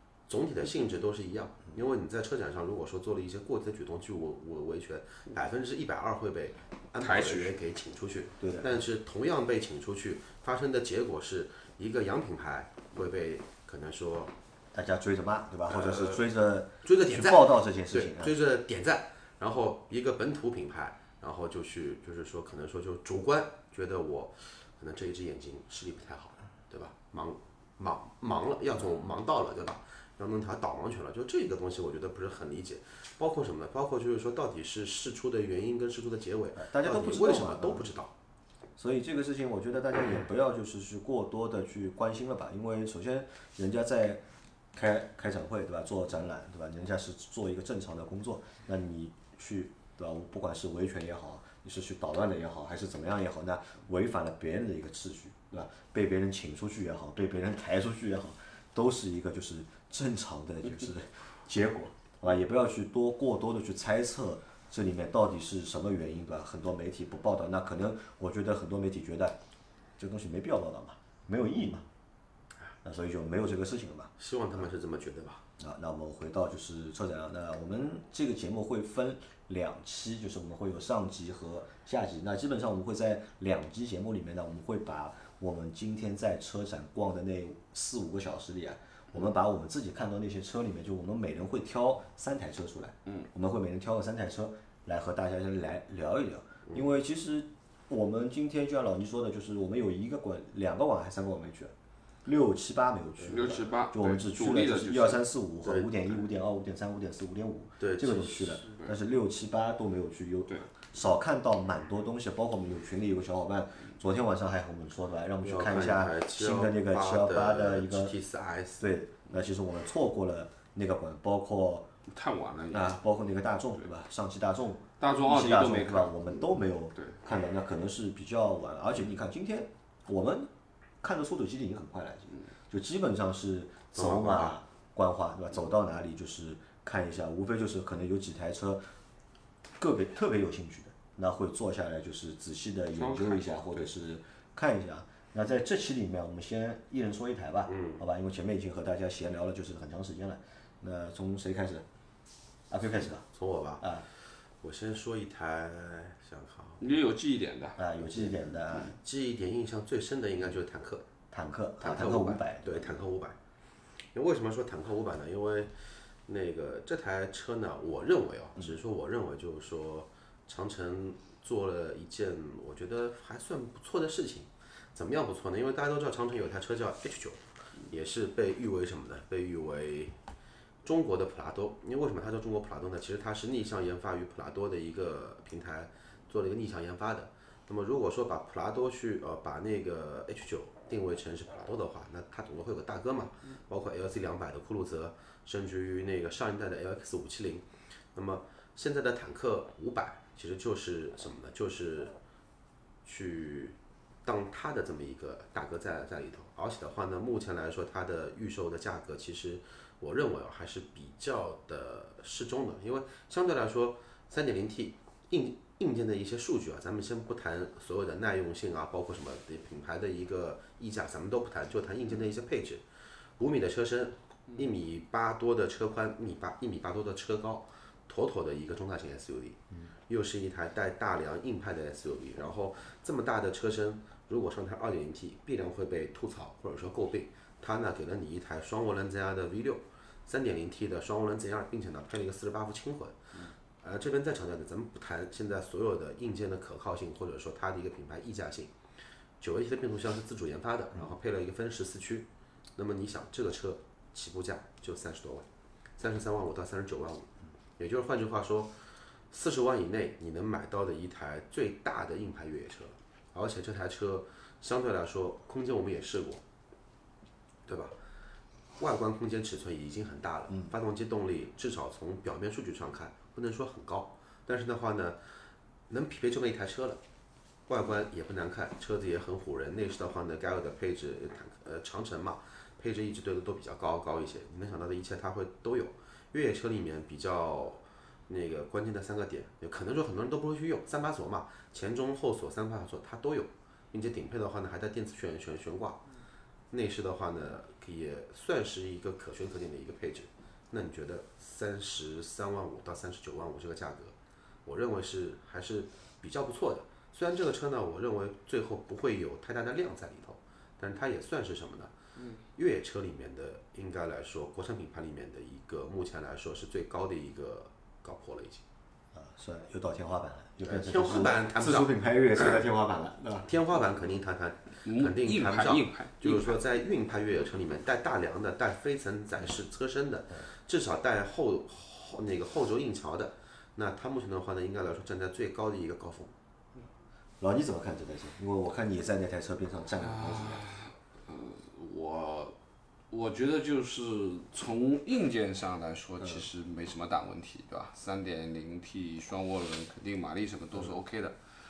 总体的性质都是一样，因为你在车展上如果说做了一些过激的举动去维维维权，百分之一百二会被安保抬出人员给请出去。对但是同样被请出去，发生的结果是一个洋品牌会被可能说大家追着骂，对吧？或者是追着追着呃去点赞，报道这件事对情，，啊追着点赞，然后一个本土品牌，然后就去就是说可能说就主观觉得我可能这一只眼睛视力不太好，对吧？盲盲盲了，要走盲道了，对吧？要弄条导盲犬了，就这个东西我觉得不是很理解，包括什么呢？包括就是说到底是事出的原因跟事出的结尾，呃大家到都底不知为道啊什么嘛都不知道，所以这个事情，我觉得大家也不要就是去过多的去关心了吧，因为首先人家在开开展会对吧，做展览对吧，人家是做一个正常的工作，那你去对吧，不管是维权也好，你是去捣乱的也好，还是怎么样也好，那违反了别人的一个秩序对吧，被别人请出去也好，被别人抬出去也好，都是一个就是正常的就是 结果，好吧，也不要去多过多的去猜测这里面到底是什么原因，对吧？很多媒体不报道，那可能我觉得很多媒体觉得这个东西没必要报道嘛，没有意义嘛，那所以就没有这个事情了嘛。希望他们是这么觉得吧。啊，那我们回到就是车展啊，那我们这个节目会分两期，就是我们会有上集和下集。那基本上我们会在两期节目里面呢，我们会把我们今天在车展逛的那四五个小时里啊，我们把我们自己看到那些车里面，就我们每人会挑三台车出来，嗯，我们会每人挑个三台车来和大家先来聊一聊，因为其实我们今天就像老倪说的，就是我们有一个馆、两个馆还是三个馆没去啊，六七八没有去，六七八，就我们对只去主了力就的是就一二三四五和对五点一、五点二、五点三、五点四、五点五，对这个都去了，但是六七八都没有去，有对少看到蛮多东西，包括我们有群里有个小伙伴，昨天晚上还和我们说对吧，让我们去看一下新的那个七幺八的一个， T 四哎 S，对，那其实我们错过了那个馆，包括太晚了，啊，包括那个大众对吧，上汽大众。大众、奥一迪汽大都众没对看。吧？我们都没有对看到，那可能是比较晚。而且你看，今天我们看的速度其实已经很快了，已经就基本上是走马观花，对吧？走到哪里就是看一下，无非就是可能有几台车个别特别有兴趣的，那会坐下来就是仔细的研究一下，或者是看一下。那在这期里面，我们先一人说一台吧，嗯好吧？因为前面已经和大家闲聊了，就是很长时间了。那从谁开始？嗯阿 Q 开始吧。从我吧，啊我先说一台，想想看啊你有记忆点的，啊，有记忆点的啊记忆点印象最深的应该就是坦克，坦克，啊坦坦克五五百，对，坦克五百。因为为什么说坦克五百呢？因为那个这台车呢，我认为啊、只是说我认为就是说，长城做了一件我觉得还算不错的事情。怎么样不错呢？因为大家都知道长城有台车叫 H 九，也是被誉为什么呢？被誉为中国的普拉多。因为为什么它叫中国普拉多呢？其实它是逆向研发于普拉多的一个平台，做了一个逆向研发的。那么如果说把普拉多去呃把那个 H 九定位成是普拉多的话，那它总归会有个大哥嘛，包括 LC 两百的库鲁泽，甚至于那个上一代的 LX 五七零，那么现在的坦克五百其实就是什么呢？就是去当它的这么一个大哥在在里头，而且的话呢，目前来说它的预售的价格其实我认为啊还是比较的适中的，因为相对来说三点零 T 硬硬件的一些数据啊，咱们先不谈所有的耐用性啊，包括什么对品牌的一个溢价，咱们都不谈，就谈硬件的一些配置。五米的车身，一米八多的车宽，一米八一米八多的车高，妥妥的一个中大型 SUV。又是一台带大梁硬派的 SUV，然后这么大的车身，如果上台 2.0T，必然会被吐槽或者说诟病。它呢给了你一台双涡轮增压的 V6，3.0T 的双涡轮增压，并且呢配了一个48伏轻混。呃，这边再强调的，咱们不谈现在所有的硬件的可靠性，或者说它的一个品牌溢价性。九 AT 的变速箱是自主研发的，然后配了一个分时四驱。那么你想，这个车起步价就三十多万，三十三万五到三十九万五，也就是换句话说，四十万以内你能买到的一台最大的硬派越野车了。而且这台车相对来说，空间我们也试过，对吧？外观空间尺寸已经很大了，发动机动力至少从表面数据上看，不能说很高，但是的话呢，能匹配这么一台车了，外观也不难看，车子也很唬人。内饰的话呢，该有的配置，呃，长城嘛，配置一直对的都比较高高一些，你能想到的一切它会都有。越野车里面比较那个关键的三个点，有可能说很多人都不会去用，三把锁嘛，前中后锁三把锁它都有，并且顶配的话呢还带电子悬悬悬挂，内饰的话呢也算是一个可圈可点的一个配置。那你觉得三十三万五到三十九万五这个价格，我认为是还是比较不错的。虽然这个车呢，我认为最后不会有太大的量在里头，但是它也算是什么呢？越野车里面的应该来说，国产品牌里面的一个目前来说是最高的一个搞破了已经。呃啊，算又到天花板了，又变成天花板谈不自上主品牌越野车的天花板了，对吧？天花板肯定谈谈，肯定嗯硬谈不派上。硬派，就是说，在硬派越野车里面，带大梁的、带飞层载式车身的，至少带后后那个后轴硬桥的，那它目前的话呢，应该来说站在最高的一个高峰。老倪怎么看这台车？因为我看你也在那台车边上站了好几年。我我觉得就是从硬件上来嗯说，其实没什么大问题，对吧？三点零 T 双涡轮，肯定马力什么都嗯是 OK 的。